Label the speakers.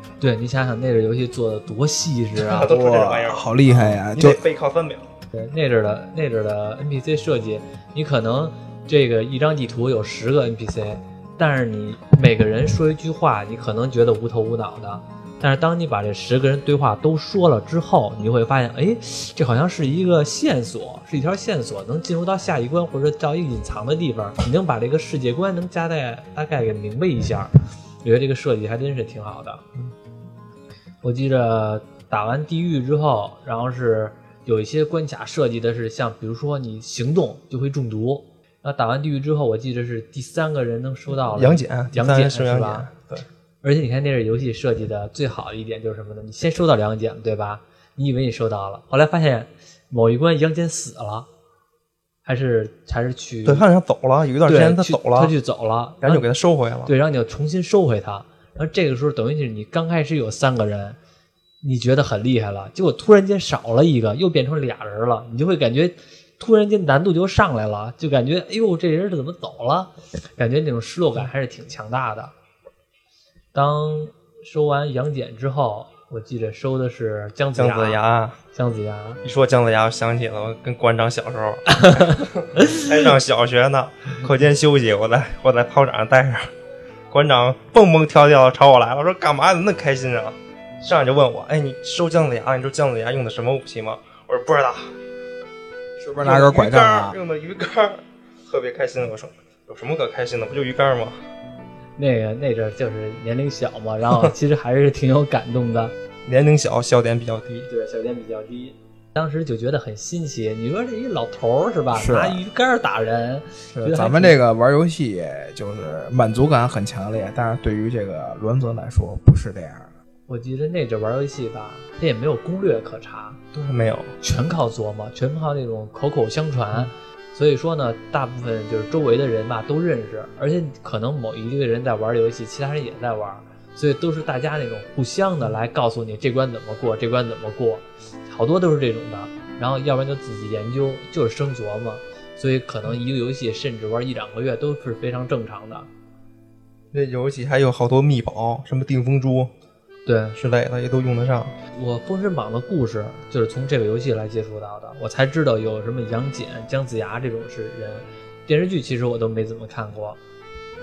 Speaker 1: 对你想想那阵游戏做的多细致啊
Speaker 2: 都说这玩意儿，
Speaker 3: 哇，
Speaker 2: 嗯
Speaker 3: 好厉害呀！
Speaker 2: 你
Speaker 3: 就
Speaker 2: 得背靠三秒。
Speaker 1: 对那阵儿的那阵儿的 NPC 设计，你可能这个一张地图有十个 NPC，但是你每个人说一句话，你可能觉得无头无脑的。但是当你把这十个人对话都说了之后，你会发现，哎，这好像是一个线索，是一条线索，能进入到下一关或者到一个隐藏的地方，你能把这个世界观能加在大概给明白一下。我觉得这个设计还真是挺好的。我记着打完地狱之后，然后是有一些关卡设计的是像，比如说你行动就会中毒。那打完地狱之后，我记得是第三个人能收到了
Speaker 2: 杨戬，
Speaker 1: 杨
Speaker 2: 当然
Speaker 1: 戬
Speaker 2: 是
Speaker 1: 是
Speaker 2: 杨
Speaker 1: 吧
Speaker 2: 戬，对，
Speaker 1: 而且你看那是游戏设计的最好的一点就是什么呢？你先收到两奖，对吧？你以为你收到了，后来发现某一关杨戬死了，还是还是去
Speaker 2: 对，他好像走了，有一段时
Speaker 1: 对
Speaker 2: 间他
Speaker 1: 去
Speaker 2: 走了，
Speaker 1: 他去走了，
Speaker 2: 然后就给他收回来了。
Speaker 1: 对，然后你要重新收回它。然后这个时候等于是你刚开始有三个人，你觉得很厉害了，结果突然间少了一个，又变成俩人了，你就会感觉突然间难度就上来了，就感觉哎呦这人怎么走了？感觉那种失落感还是挺强大的。当收完杨戬之后，我记得收的是姜子
Speaker 2: 姜
Speaker 1: 牙，啊
Speaker 2: 子牙，啊
Speaker 1: 姜子牙，
Speaker 2: 一说姜子牙，我想起了我跟馆长小时候，还上小学呢，课间休息，我在我在操场上待着，馆长蹦蹦跳跳朝我来，我说干嘛呢？那么开心啊！上来就问我，哎，你收姜子牙，你知道姜子牙用的什么武器吗？我说不知道，
Speaker 3: 是不是拿根拐杖啊
Speaker 2: 鱼竿？用的鱼竿，特别开心。我说有什么可开心的？不就鱼竿吗？
Speaker 1: 那个那阵儿就是年龄小嘛，然后其实还是挺有感动的。
Speaker 2: 年龄小，笑点比较低。
Speaker 1: 对，小点比较低。当时就觉得很新奇，你说这一老头儿是吧？
Speaker 3: 是
Speaker 1: 拿鱼竿儿打人，
Speaker 3: 是
Speaker 1: 觉得还
Speaker 3: 咱们这个玩游戏，就是满足感很强烈，但是对于这个栾泽来说不是这样的。
Speaker 1: 我记得那阵玩游戏吧，他也没有攻略可查，
Speaker 2: 对，没有。
Speaker 1: 全靠琢磨，全靠那种口口相传。所以说呢，大部分就是周围的人吧都认识，而且可能某一个人在玩游戏，其他人也在玩，所以都是大家那种互相的来告诉你这关怎么过，这关怎么过，好多都是这种的。然后要不然就自己研究，就是生琢磨。所以可能一个游戏甚至玩一两个月都是非常正常的。
Speaker 2: 这游戏还有好多秘宝，什么定风珠
Speaker 1: 对，
Speaker 2: 之类的，也都用得上。
Speaker 1: 我《封神榜》的故事就是从这个游戏来接触到的，我才知道有什么杨戬、姜子牙这种是人。电视剧其实我都没怎么看过，